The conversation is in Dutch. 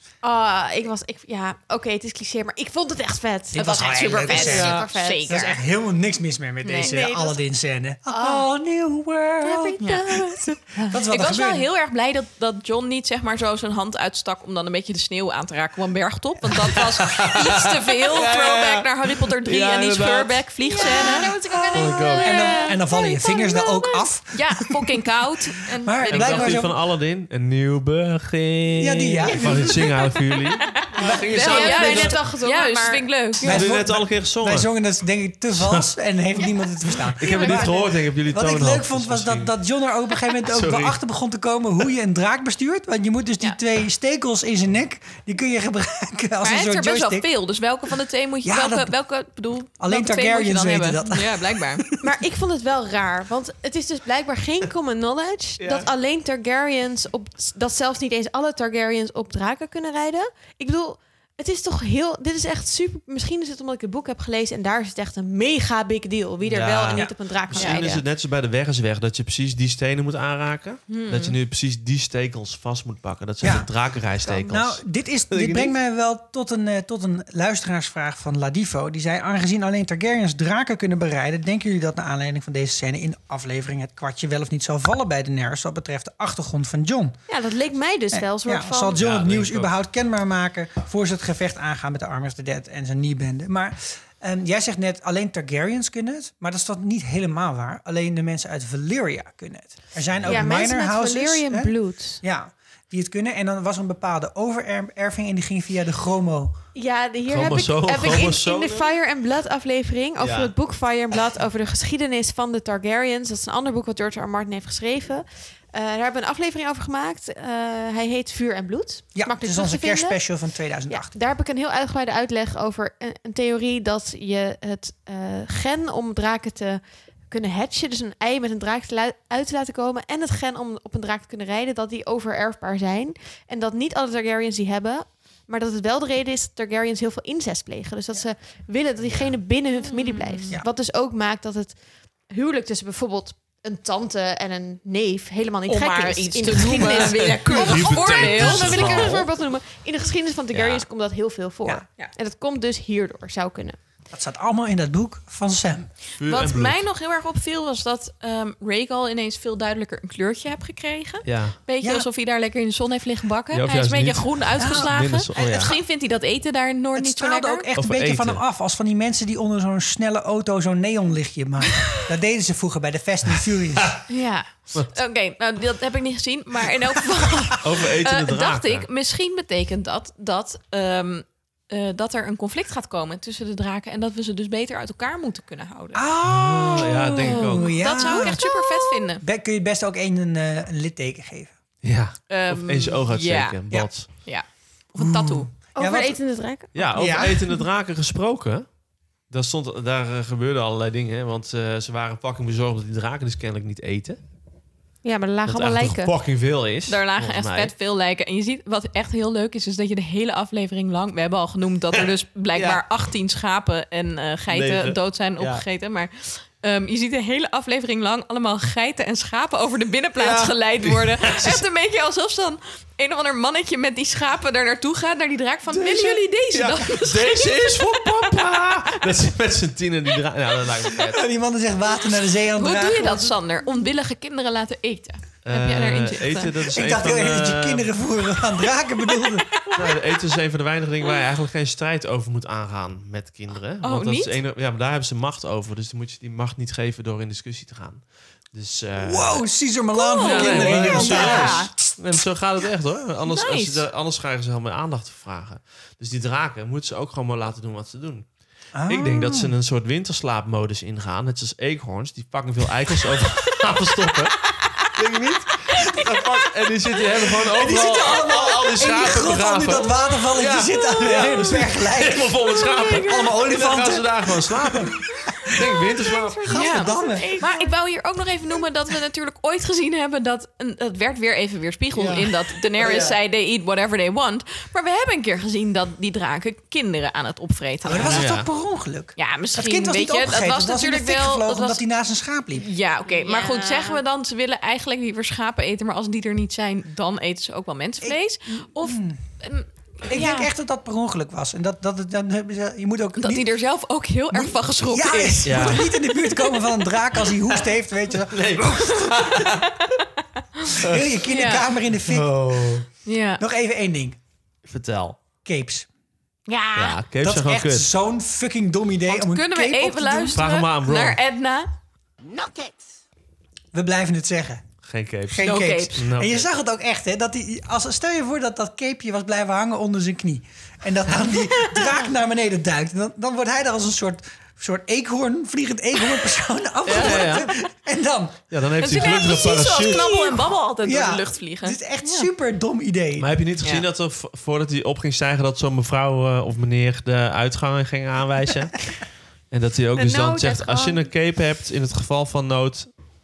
Ah, ik was, ik, ja, oké, het is cliché, maar ik vond het echt vet. Dit was gewoon een leuke scène. super vet. Er is echt helemaal niks mis meer met Nee. deze Nee, dat- Aladdin-scène. Oh, new world. Dat is wat Ik er was wel gebeurde. heel erg blij dat, dat John niet zeg maar zo zijn hand uitstak... om dan een beetje de sneeuw aan te raken van bergtop. Want dat was iets te veel throwback naar Harry Potter 3... Ja, en die inderdaad. speurback vliegcène. daar moet ik Oh ook aan denken. En dan, en dan vallen je vingers er ook af. Ja, fucking koud. En Maar weet ik En blijkbaar dacht wat. hij zo- van Aladdin, een nieuw begin. Ja, die, ja. Ik wou het zingen houden voor jullie. We gingen Ja, samen ja, vliegen. wij net al gezongen, Juist, maar- vind ik leuk. We hebben Wij- net alle keer Wij gezongen. zongen dat denk ik te vals en heeft niemand het verstaan. Ik heb het niet gehoord, denk ik, op jullie Wat toon ik leuk had. vond Dus was dat, misschien- dat John er ook op een gegeven moment ook Sorry. wel achter begon te komen hoe je een draak bestuurt. Want je moet dus die Ja. twee stekels in zijn nek, die kun je gebruiken als Maar een hij heeft er soort best wel joystick. veel. Dus welke van de twee moet je... Ja, welke, dat- welke, bedoel, Alleen welke twee moet je Targaryens dan weten hebben? dat. Ja, blijkbaar. Maar ik vond het wel raar, want het is dus blijkbaar geen common knowledge dat alleen Targaryens op dat zelfs niet eens alle Targaryens op draken kunnen rijden. Ik bedoel, het is toch heel dit is echt super. Misschien is het omdat ik het boek heb gelezen en daar is het echt een mega big deal wie er Ja. wel en Ja. niet op een draak kan Misschien rijden. is het net zoals bij de weg is weg, dat je precies die stenen moet aanraken. Hmm. Dat je nu precies die stekels vast moet pakken. Dat zijn Ja. de drakenrijstekels. Nou, dit, is, ik dit brengt niet. mij wel tot een, eh, tot een luisteraarsvraag van Ladivo. Die zei, aangezien alleen Targaryens draken kunnen bereiden... denken jullie dat naar aanleiding van deze scène in de aflevering... het kwartje wel of niet zal vallen bij Daenerys... wat betreft de achtergrond van John? Ja, dat leek mij dus wel een soort Ja, van. zal John Ja, het nieuws denk ik ook. überhaupt kenbaar maken... voor ze het gevecht aangaan met de Army of the Dead en zijn kniebenden? Maar ehm, jij zegt net, alleen Targaryens kunnen het. Maar dat is toch niet helemaal waar? Alleen de mensen uit Valyria kunnen het. Er zijn ook ja, mensen minor met houses... Valyrian hè? bloed. Ja, die het kunnen. En dan was er een bepaalde overerving en die ging via de chromo. Ja, de- hier heb ik, Chromosoom- heb ik in, in chromosomen. de Fire and Blood aflevering over Ja. het boek Fire and Blood over de geschiedenis van de Targaryens. Dat is een ander boek wat George R. R. Martin heeft geschreven. Eh, daar hebben we een aflevering over gemaakt. Eh, hij heet Vuur en Bloed. Ja, Makkelijk het is terug te onze vinden. kerstspecial van Ja, 2008. daar heb ik een heel uitgebreide uitleg over. Een, een theorie dat je het eh, gen om draken te kunnen hatchen, dus een ei met een draak te lu- uit te laten komen, en het gen om op een draak te kunnen rijden, dat die overerfbaar zijn. En dat niet alle Targaryens die hebben, maar dat het wel de reden is dat Targaryens heel veel incest plegen. Dus dat ze willen dat diegene binnen hun familie blijft. Ja. Wat dus ook maakt dat het huwelijk tussen bijvoorbeeld een tante en een neef helemaal niet Om gek maar is. iets in te de geschiedenis. noemen. Om een Willekeurig Dus voorbeeld, voorbeeld. dan wil ik even een voorbeeld noemen. In de geschiedenis van Targaryens komt dat heel veel voor. Ja. Ja. En dat komt dus hierdoor, zou kunnen. Dat staat allemaal in dat boek van Sam. Vuur en Wat bloed. mij nog heel erg opviel was dat ehm Rhaegal ineens veel duidelijker een kleurtje heeft gekregen. Ja. Beetje Ja. alsof hij daar lekker in de zon heeft liggen bakken. Ja, of hij is een juist beetje niet. groen uitgeslagen. Minder zo- oh, ja. Misschien vindt hij dat eten daar in het noorden Het niet zo straalde lekker. ook echt Of een beetje van hem eten. af. Als van die mensen die onder zo'n snelle auto zo'n neonlichtje maken. dat deden ze vroeger bij de Fast and Furious. Ja. Oké, nou dat heb ik niet gezien. Maar in elk geval Over eten eh, en dacht draken. ik, misschien betekent dat dat, ehm, eh, dat er een conflict gaat komen tussen de draken. En dat we ze dus beter uit elkaar moeten kunnen houden. Ah, Oh, ja, denk ik ook. ja. Dat zou ik echt super vet vinden. Be- kun je best ook één een, eh, een litteken geven. Ja. Ehm, Of eens je oog uitsteken. Ja, een bad. ja. Of een tattoo. Ja, Over wat- etende draken. Ja, over Ja. etende draken gesproken. Daar, stond, daar eh, gebeurden allerlei dingen. hè, Want eh, ze waren fucking bezorgd dat die draken dus kennelijk niet eten. Ja, maar er lagen dat allemaal eigenlijk lijken. toch fucking veel is. Daar lagen volgens echt mij. vet veel lijken. En je ziet wat echt heel leuk is, is dat je de hele aflevering lang. We hebben al genoemd dat er dus blijkbaar Ja. 18 schapen en eh, geiten Negen. dood zijn opgegeten. Maar ehm, je ziet de hele aflevering lang allemaal geiten en schapen over de binnenplaats Ja. geleid worden. echt een beetje alsof dan een of ander mannetje met die schapen daar naartoe gaat, naar die draak van. Willen jullie deze Ja, dan? Deze is voor papa! dat is met z'n tienen die draken. Nou, dat lijkt me vet. Die man die zegt water naar de zee aan het Hoe doe je dragen. dat, Sander? Onwillige kinderen laten eten. Heb jij daar Eh, inzicht? eten, dat is Ik een dacht van eh, heel erg dat je de- kinderen voeren aan draken bedoelde. Nou, eten is een van de weinige dingen waar je eigenlijk geen strijd over moet aangaan met kinderen. Oh, Want dat niet? Is een, ja, maar daar hebben ze macht over. Dus dan moet je die macht niet geven door in discussie te gaan. Dus, eh, Wow, Caesar Milan voor Cool. kinderen. nee, hier maar- aan tafel. Ja. Nee, maar zo gaat het echt hoor. Anders, als je Nice. da- anders krijgen ze helemaal aandacht te vragen. Dus die draken moeten ze ook gewoon maar laten doen wat ze doen. Ik denk Ah. dat ze een soort winterslaapmodus ingaan. Net zoals eekhoorns, die pakken veel eikels over tafel stoppen. Denk je niet? En, pak- en die zitten, hebben gewoon overal Die zitten allemaal al, al die in die schapen grot onder dat begraven. watervalletje Ja. zitten. Ja, Ja. Helemaal vol met schapen. Allemaal En dan gaan ze olifanten. daar gewoon slapen. Ik denk winterslaap. Gadverdamme. Maar ik wou hier ook nog even noemen dat we natuurlijk ooit gezien hebben dat. Een, dat werd weer even weerspiegeld in dat Daenerys zei: they eat whatever they want. Maar we hebben een keer gezien dat die draken kinderen aan het opvreten Maar Oh, dat was waren. het Ja. toch per ongeluk? Ja, misschien. Dat kind was weet niet je, opgegeten. dat was in de natuurlijk fik wel. gevlogen Dat was, omdat hij naast een schaap liep. ja, oké. Maar Ja. goed, zeggen we dan, ze willen eigenlijk liever schapen eten. Maar als die er niet zijn, dan eten ze ook wel mensenvlees. mm, Of. ehm, Ik ja, denk echt dat dat per ongeluk was. En dat, dat, het- dan hebben ze, je moet ook Dat hij niet, er zelf ook heel erg van geschrokken ja, is. je moet ook niet in de buurt komen van een draak als hij hoest heeft. Weet je, wel. Nee. heel je kinderkamer in de fik. Oh. Ja. Nog even één ding. Vertel. Capes. Ja. Ja, Kees Dat zijn is gewoon echt kut. zo'n fucking dom idee om een Kunnen cape we op te even doen. luisteren Vraag hem maar aan Ron. naar Edna? We blijven het zeggen. Geen capes. Geen No capes. capes. No en je capes. zag het ook echt, hè? Dat die, als, stel je voor dat dat capeje was blijven hangen onder zijn knie. En dat dan die draak naar beneden duikt. En Dan, dan wordt hij daar als een soort, soort eekhoorn, vliegend eekhoornpersoon afgeworpen. En dan, Ja, dan heeft Het is hij gelukkig een precies zoals parachute. knabbel en babbel altijd ja. door de lucht vliegen. Het is echt super dom idee. Maar heb je niet gezien Ja. dat er v- voordat hij op ging stijgen... dat zo'n mevrouw eh, of meneer de uitgangen ging aanwijzen? en dat hij ook De dus dan nood zegt... heeft als je gewoon- een cape hebt in het geval van nood...